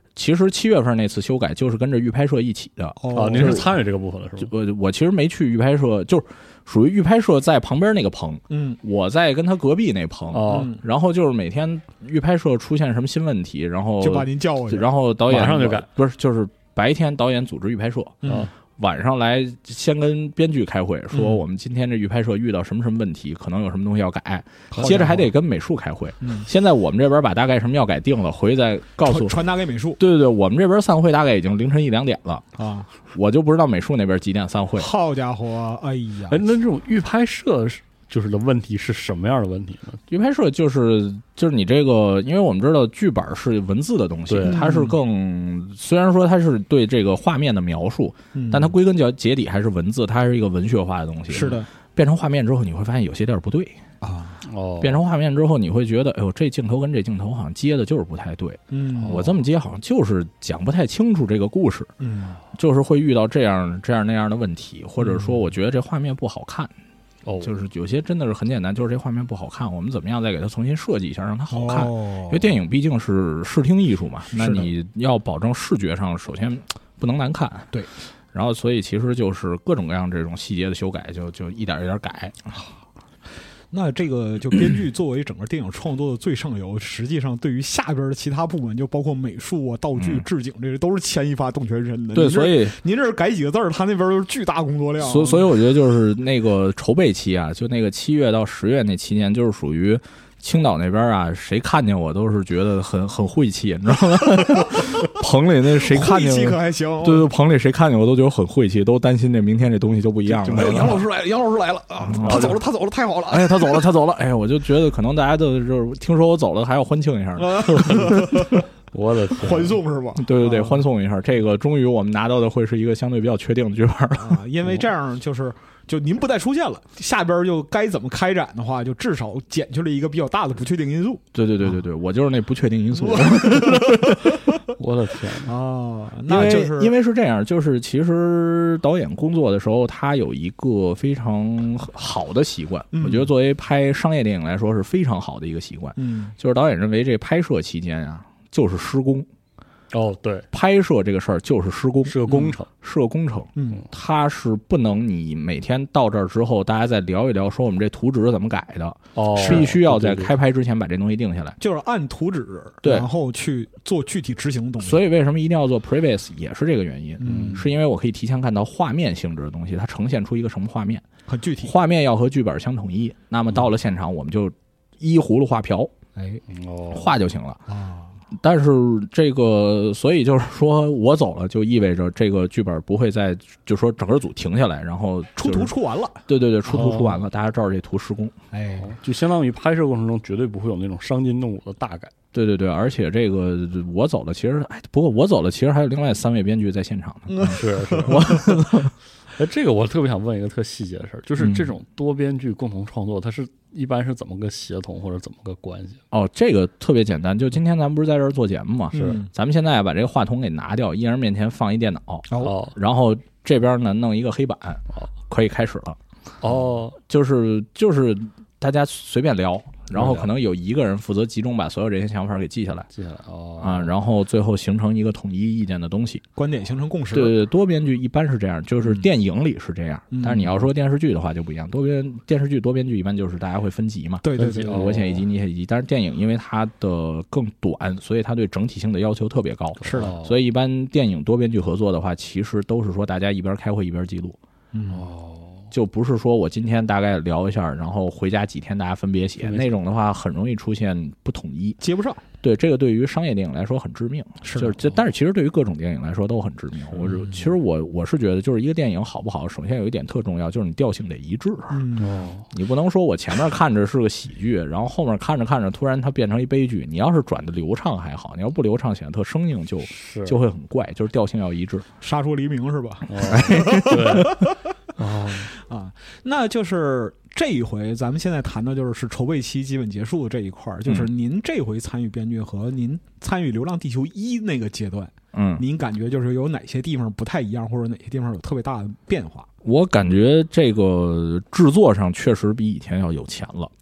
其实七月份那次修改就是跟着预拍摄一起的。啊哦，，您是参与这个部分了是就吗？我我其实没去预拍摄，就是属于预拍摄在旁边那个棚，嗯我在跟他隔壁那棚。哦，嗯，然后就是每天预拍摄出现什么新问题，然后就把您叫过去，哦然后导演马上就改，不是就是白天导演组织预拍摄，嗯晚上来先跟编剧开会，说嗯我们今天这预拍摄遇到什么什么问题，可能有什么东西要改，好接着还家得跟美术开会。嗯现在我们这边把大概什么要改定了，回去再告诉传。传达给美术对对对，我们这边散会大概已经凌晨一两点了，啊，我就不知道美术那边几点散会。好家伙，哎呀哎，，那这种预拍摄是就是的问题是什么样的问题呢？预拍摄就是就是你这个，因为我们知道剧本是文字的东西对，它是更虽然说它是对这个画面的描述，嗯但它归根结结底还是文字，它还是一个文学化的东西。是，的变成画面之后，你会发现有些地儿不对。啊，哦，变成画面之后，你会觉得，哎呦，这镜头跟这镜头好像接的就是不太对。嗯我这么接好像就是讲不太清楚这个故事，嗯就是会遇到这样这样那样的问题，或者说我觉得这画面不好看，哦，就是有些真的是很简单，就是这画面不好看，我们怎么样再给它重新设计一下，让它好看。哦因为电影毕竟是视听艺术嘛，那是的你要保证视觉上首先不能难看，对。然后，所以其实就是各种各样这种细节的修改，就就一点一点改。那这个 就编剧作为整个电影创作的最上游，实际上对于下边的其他部门，就包括美术啊、道具、嗯置景，这些都是牵一发动全身的。对，您这所以您这儿改几个字儿，他那边就是巨大工作量啊。所所以我觉得就是那个筹备期啊，就那个七月到十月那期间，就是属于青岛那边啊，谁看见我都是觉得很很晦气，你知道吗？ 棚里那谁看看见气可啊我，还行，对对，棚里谁看见我都觉得很晦气，都担心这明天这东西就不一样就没有杨了。老师来了，杨老师来了啊嗯，他走了，他走了，太好了。哎呀，他走 了，他走了！哎呀，我就觉得可能大家都就是听说我走了，还要欢庆一下呢。我的天欢送是吧？对对对，啊欢送一下，这个终于我们拿到的会是一个相对比较确定的剧本了。 啊，因为这样就是就您不再出现了，下边儿就该怎么开展的话，就至少减去了一个比较大的不确定因素对对对对对，我就是那不确定因素。我的天， 啊。因为那就是因为为是这样，就是其实导演工作的时候，他有一个非常好的习惯，嗯我觉得作为拍商业电影来说是非常好的一个习惯，嗯就是导演认为这拍摄期间啊就是施工，哦，对，拍摄这个事儿就是施工，是个工程，是个工程，嗯它是不能你每天到这儿之后，大家再聊一聊，说我们这图纸是怎么改的，哦，嗯必须要在对对对开拍之前把这东西定下来。就是按图纸，对然后去做具体执嗯行的东西。所以为什么一定要做 previous，也是这个原因，嗯，是因为我可以提前看到画面性质的东西，它呈现出一个什么画面。很具体。画面要和剧本相统一。那么到了现场，我们就依葫芦画瓢，哎嗯哦，画就行了。啊，但是这个，所以就是说我走了，就意味着这个剧本不会再，就说整个组停下来，然后出就图是，出完了，对对对，出图哦出完了，大家照着这图施工。哎，就相当于拍摄过程中绝对不会有那种伤筋动骨的大改，对对对，而且这个我走了，其实哎，不过我走了，其实还有另外三位编剧在现场呢。是 是，我。 哎，这个我特别想问一个特细节的事儿，就是嗯这种多编剧共同创作，它是一般是怎么个协同或者怎么个关系？哦，这个特别简单，就今天咱们不是在这儿做节目嘛，是嗯咱们现在把这个话筒给拿掉，一人面前放一电脑，哦，哦然后这边呢弄一个黑板哦，可以开始了。哦，就是就是大家随便聊，然后聊可能有一个人负责集中把所有这些想法给记下来记下来哦啊，然后最后形成一个统一意见的东西。观点形成共识。对对，对多编剧一般是这样，就是嗯电影里是这样，嗯但是你要说电视剧的话就不一样，多编电视剧多编剧一般就是大家会分级嘛。对对分对析对哦我写一集，你写一集，但是电影因为它的更短，所以它对整体性的要求特别高。是的，哦所以一般电影多编剧合作的话，其实都是说大家一边开会一边记录。嗯，哦，就不是说我今天大概聊一下，然后回家几天大家分别写分别写那种的话，很容易出现不统一。接不上，对这个对于商业电影来说很致命，是就是嗯这，但是其实对于各种电影来说都很致命。我是其实我我是觉得，就是一个电影好不好，首先有一点特重要，就是你调性得一致。 嗯，哦，你不能说我前面看着是个喜剧，然后后面看着看着突然它变成一悲剧。你要是转的流畅还好，你要不流畅显得特生硬就是就会很怪，就是调性要一致。杀出黎明是吧？哦对， 哦，啊，那就是这一回咱们现在谈的就是是筹备期基本结束的这一块儿，就是您这回参与编剧和您参与《流浪地球一》那个阶段，嗯，您感觉就是有哪些地方不太一样，或者哪些地方有特别大的变化？我感觉这个制作上确实比以前要有钱了。